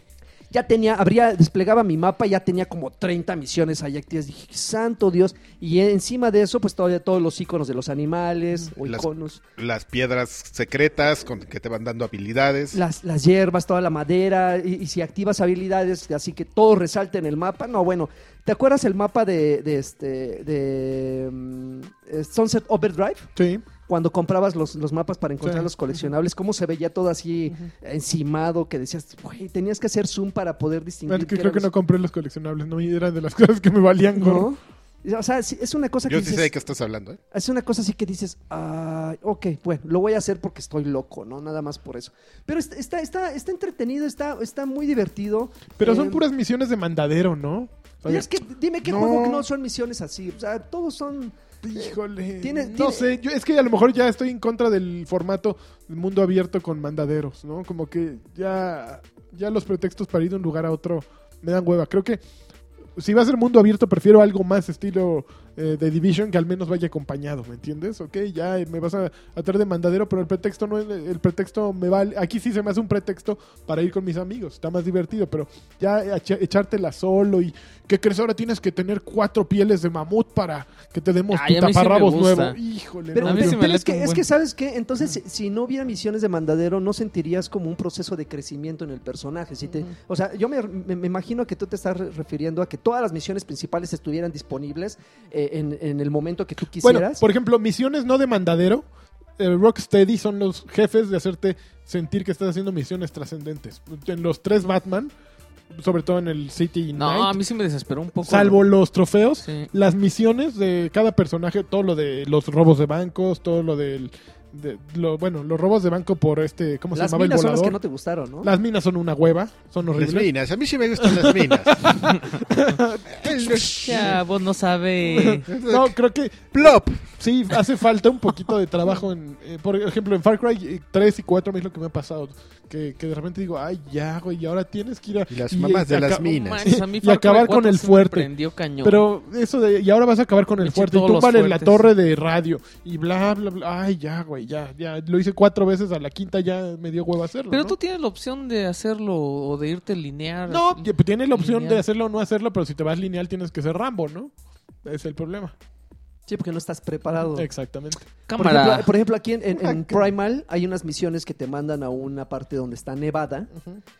ya tenía, habría, desplegaba mi mapa, y ya tenía como 30 misiones ahí activas. Dije, santo Dios. Y encima de eso, pues todavía todos los iconos de los animales o Las- iconos, Las piedras secretas con que te van dando habilidades. las, las hierbas, toda la madera, y, y si activas habilidades, así que todo resalte en el mapa. No, bueno, ¿te acuerdas el mapa de, de este de mm, eh, Sunset Overdrive? Sí. cuando comprabas los, los mapas para encontrar Sí. los coleccionables, cómo se veía todo así encimado, que decías, güey, tenías que hacer zoom para poder distinguir. Es que qué creo que eran no compré los coleccionables, no, y eran de las cosas que me valían, los- gorro. ¿No? O sea, sí, es una cosa que Yo sí dices, sé de qué estás hablando. ¿eh? es una cosa así que dices, ah, ok, bueno, lo voy a hacer porque estoy loco, ¿no? Nada más por eso. Pero est- está, está, está entretenido, está, está muy divertido. Pero son Eh, puras misiones de mandadero, ¿no? O sea, es que dime qué No. juego que no son misiones así. O sea, todos son. Híjole. eh, Tiene- no tiene- sé, yo es que a lo mejor ya estoy en contra del formato mundo abierto con mandaderos, ¿no? Como que ya, ya los pretextos para ir de un lugar a otro me dan hueva. Creo que si va a ser mundo abierto, prefiero algo más estilo eh, de Division que al menos vaya acompañado, ¿me entiendes? Ok, ya eh, me vas a atar de mandadero, pero el pretexto no es, el pretexto me vale. Aquí sí se me hace un pretexto para ir con mis amigos, está más divertido, pero ya echa- echártela solo y ¿qué crees? Ahora tienes que tener cuatro pieles de mamut para que te demos Ay, tu a mí sí me taparrabos gusta. nuevo. Híjole, Pero, no, a mí tío. pero- sí me pero es, late un que, es buen. que, ¿sabes qué? Entonces, si, si no hubiera misiones de mandadero, no sentirías como un proceso de crecimiento en el personaje. Si te, O sea, yo me, me- me imagino que tú te estás re- refiriendo a que todas las misiones principales estuvieran disponibles eh, en, en el momento que tú Bueno, quisieras. por ejemplo, misiones no de mandadero. eh, Rocksteady son los jefes de hacerte sentir que estás haciendo misiones trascendentes. En los tres Batman, sobre todo en el City No, a Knights, mí sí me desesperó un poco. salvo los trofeos, Sí. las misiones de cada personaje, todo lo de los robos de bancos, todo lo del... de- lo, bueno, los robos de banco por este... ¿Cómo se las llamaba el minas son volador? las que no te gustaron, ¿no? Las minas son una hueva, son Las horribles. minas. A mí sí me gustan las minas. Ya, vos no sabe. No, creo que Plop. Sí, hace falta un poquito de trabajo en, eh, por ejemplo, en Far Cry eh, 3 y 4 a mí es lo que me ha pasado, que, que de repente digo, ay, ya, güey, y ahora tienes que ir a... Y las mamás de acá- las No minas. manches, a mí Y Far Cry acabar 4 con el sí me fuerte. prendió cañón. Pero eso de, y ahora vas a acabar con el Echen fuerte, y todos los túmbale en la fuertes. torre de radio, y bla, bla, bla, ay, ya, güey, ya, ya, lo hice cuatro veces, a la quinta ya me dio huevo hacerlo, Pero ¿no? tú tienes la opción de hacerlo o de irte linear. No, así. y- pues, tienes la opción Lineal. de hacerlo o no hacerlo, pero si te vas lineal tienes que ser Rambo, ¿no? Es el problema. Sí, porque no estás preparado. Exactamente. Por Cámara. ejemplo, por ejemplo, aquí en, en- en Primal hay unas misiones que te mandan a una parte donde está nevada